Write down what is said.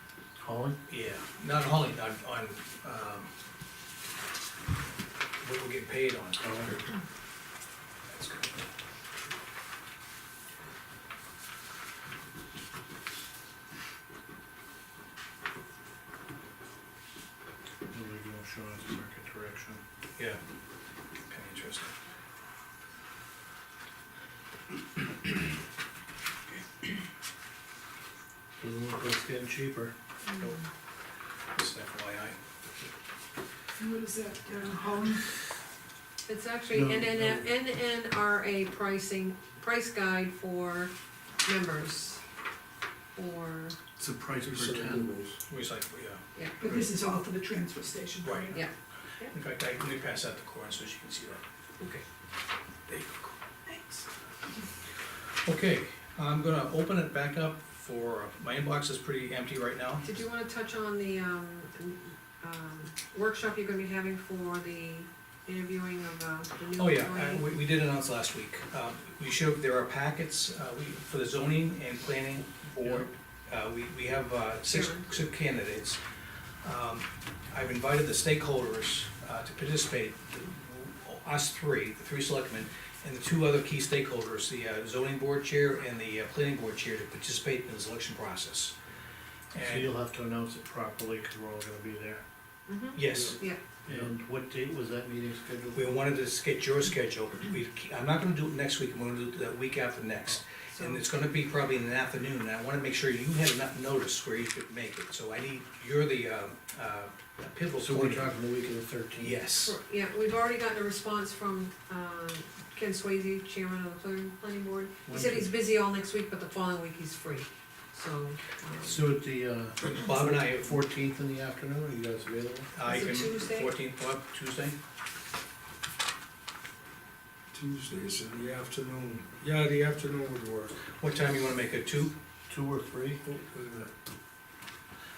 Holly? Um, Yeah, not Holly, on, on, um, what we're getting paid on. That's good. Illegal insurance market direction. Yeah, kinda interesting. Doesn't look like it's getting cheaper. Nope. Just FYI. What is that, uh, home? It's actually No, NN NNRA pricing, price guide for members. For, It's a price per ton. We was like, yeah, But this is all for the transfer station. right. yeah, In fact, I, let me pass that to Corin so she can see that. Okay. There you go. Thanks. Okay, I'm gonna open it back up for, my inbox is pretty empty right now. did you wanna touch on the, um, um, workshop you're gonna be having for the interviewing of, uh, the new Oh, yeah, employee? I- we, we did announce last week. Um, We showed, there are packets, uh, we, for the zoning and planning board. Uh, we, we have, uh, six, Sure. six candidates. Um, I've invited the stakeholders, uh, to participate, the- us three, the three selectmen, and the two other key stakeholders, the uh, zoning board chair and the uh, planning board chair, to participate in the selection process. So And, you'll have to announce it properly, cause we're all gonna be there. Mhm. yes, Yeah, And what date was that meeting scheduled? we wanted to get your schedule. We, I'm not gonna do it next week, I'm gonna do it the week after next. And so, it's gonna be probably in the afternoon, and I wanna make sure you had enough notice where you could make it, so I need, you're the, uh, uh, pivotal. So we're point. talking the week of the thirteenth? Yes, for- yeah, we've already gotten a response from, um, Ken Swayze, chairman of the planning- planning board. He said he's busy all next week, but the following week he's free, so. um, So at the, uh, Bob and I, fourteenth in the afternoon, are you guys available? I Is it can, Tuesday? fourteenth, Bob, Tuesday? Tuesdays in the afternoon. Yeah, the afternoon would work. What time you wanna make it, two? Two or three? Oh, wait a minute.